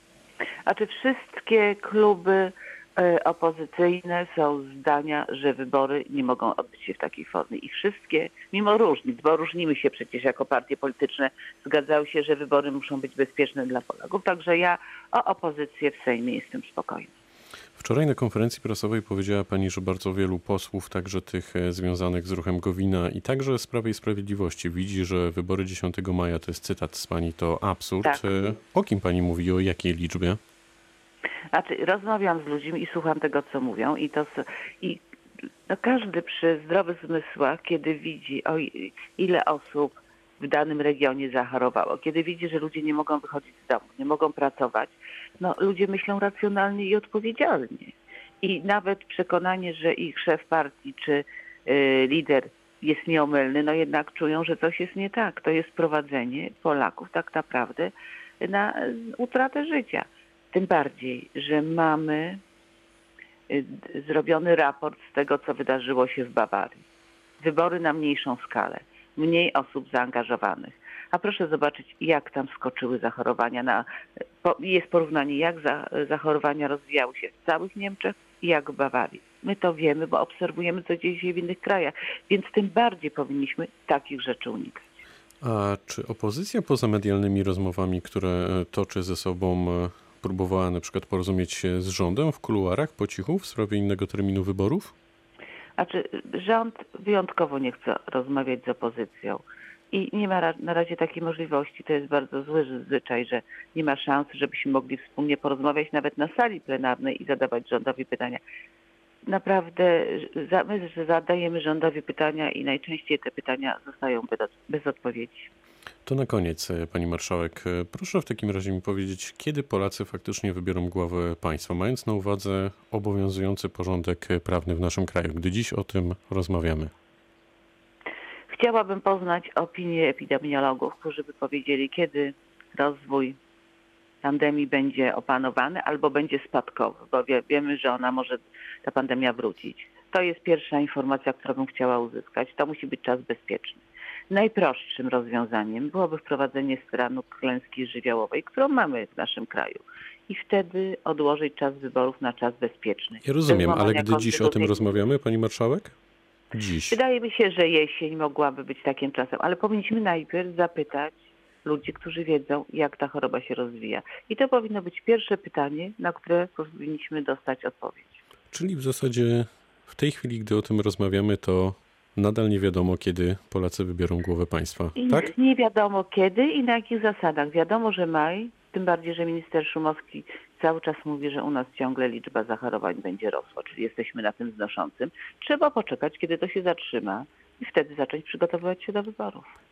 A czy wszystkie kluby E, opozycyjne są zdania, że wybory nie mogą odbyć się w takiej formie. I wszystkie, mimo różnic, bo różnimy się przecież jako partie polityczne, zgadzały się, że wybory muszą być bezpieczne dla Polaków. Także ja o opozycję w Sejmie jestem spokojna. Wczoraj na konferencji prasowej powiedziała Pani, że bardzo wielu posłów, także tych e, związanych z ruchem Gowina i także z Prawej Sprawiedliwości widzi, że wybory 10 maja, to jest cytat z Pani, to absurd. Tak. E, o kim Pani mówi, o jakiej liczbie? Znaczy, rozmawiam z ludźmi i słucham tego, co mówią i to i no każdy przy zdrowych zmysłach, kiedy widzi, o ile osób w danym regionie zachorowało, kiedy widzi, że ludzie nie mogą wychodzić z domu, nie mogą pracować, no ludzie myślą racjonalnie i odpowiedzialnie. I nawet przekonanie, że ich szef partii czy y, lider jest nieomylny, no jednak czują, że coś jest nie tak. To jest prowadzenie Polaków tak naprawdę na utratę życia. Tym bardziej, że mamy y, zrobiony raport z tego, co wydarzyło się w Bawarii. Wybory na mniejszą skalę, mniej osób zaangażowanych. A proszę zobaczyć, jak tam skoczyły zachorowania. Na, jest porównanie, jak za, zachorowania rozwijały się w całych Niemczech i jak w Bawarii. My to wiemy, bo obserwujemy, co dzieje się w innych krajach, więc tym bardziej powinniśmy takich rzeczy unikać. A czy opozycja poza medialnymi rozmowami, które e, toczy ze sobą, e, próbowała na przykład porozumieć się z rządem w kuluarach po cichu w sprawie innego terminu wyborów? A czy rząd wyjątkowo nie chce rozmawiać z opozycją i nie ma na razie takiej możliwości. To jest bardzo zły zwyczaj, że nie ma szans, żebyśmy mogli wspólnie porozmawiać nawet na sali plenarnej i zadawać rządowi pytania. Naprawdę my zadajemy rządowi pytania i najczęściej te pytania zostają bez odpowiedzi. To na koniec, e, pani marszałek, e, proszę w takim razie mi powiedzieć, kiedy Polacy faktycznie wybiorą głowę państwa, mając na uwadze obowiązujący porządek prawny w naszym kraju, gdy dziś o tym rozmawiamy. Chciałabym poznać opinię epidemiologów, którzy by powiedzieli, kiedy rozwój pandemii będzie opanowany albo będzie spadkowy, bo wie, wiemy, że ona może, ta pandemia wrócić. To jest pierwsza informacja, którą bym chciała uzyskać. To musi być czas bezpieczny. Najprostszym rozwiązaniem byłoby wprowadzenie stanu klęski żywiołowej, którą mamy w naszym kraju. I wtedy odłożyć czas wyborów na czas bezpieczny. Ja rozumiem, ale gdy dziś o tym rozmawiamy, pani marszałek? Dziś. Wydaje mi się, że jesień mogłaby być takim czasem, ale powinniśmy najpierw zapytać ludzi, którzy wiedzą, jak ta choroba się rozwija. I to powinno być pierwsze pytanie, na które powinniśmy dostać odpowiedź. Czyli w zasadzie w tej chwili, gdy o tym rozmawiamy, to nadal nie wiadomo, kiedy Polacy wybiorą głowę państwa. Tak? nie wiadomo kiedy i na jakich zasadach. Wiadomo, że maj, tym bardziej, że minister Szumowski cały czas mówi, że u nas ciągle liczba zachorowań będzie rosła, czyli jesteśmy na tym znoszącym. Trzeba poczekać, kiedy to się zatrzyma i wtedy zacząć przygotowywać się do wyborów.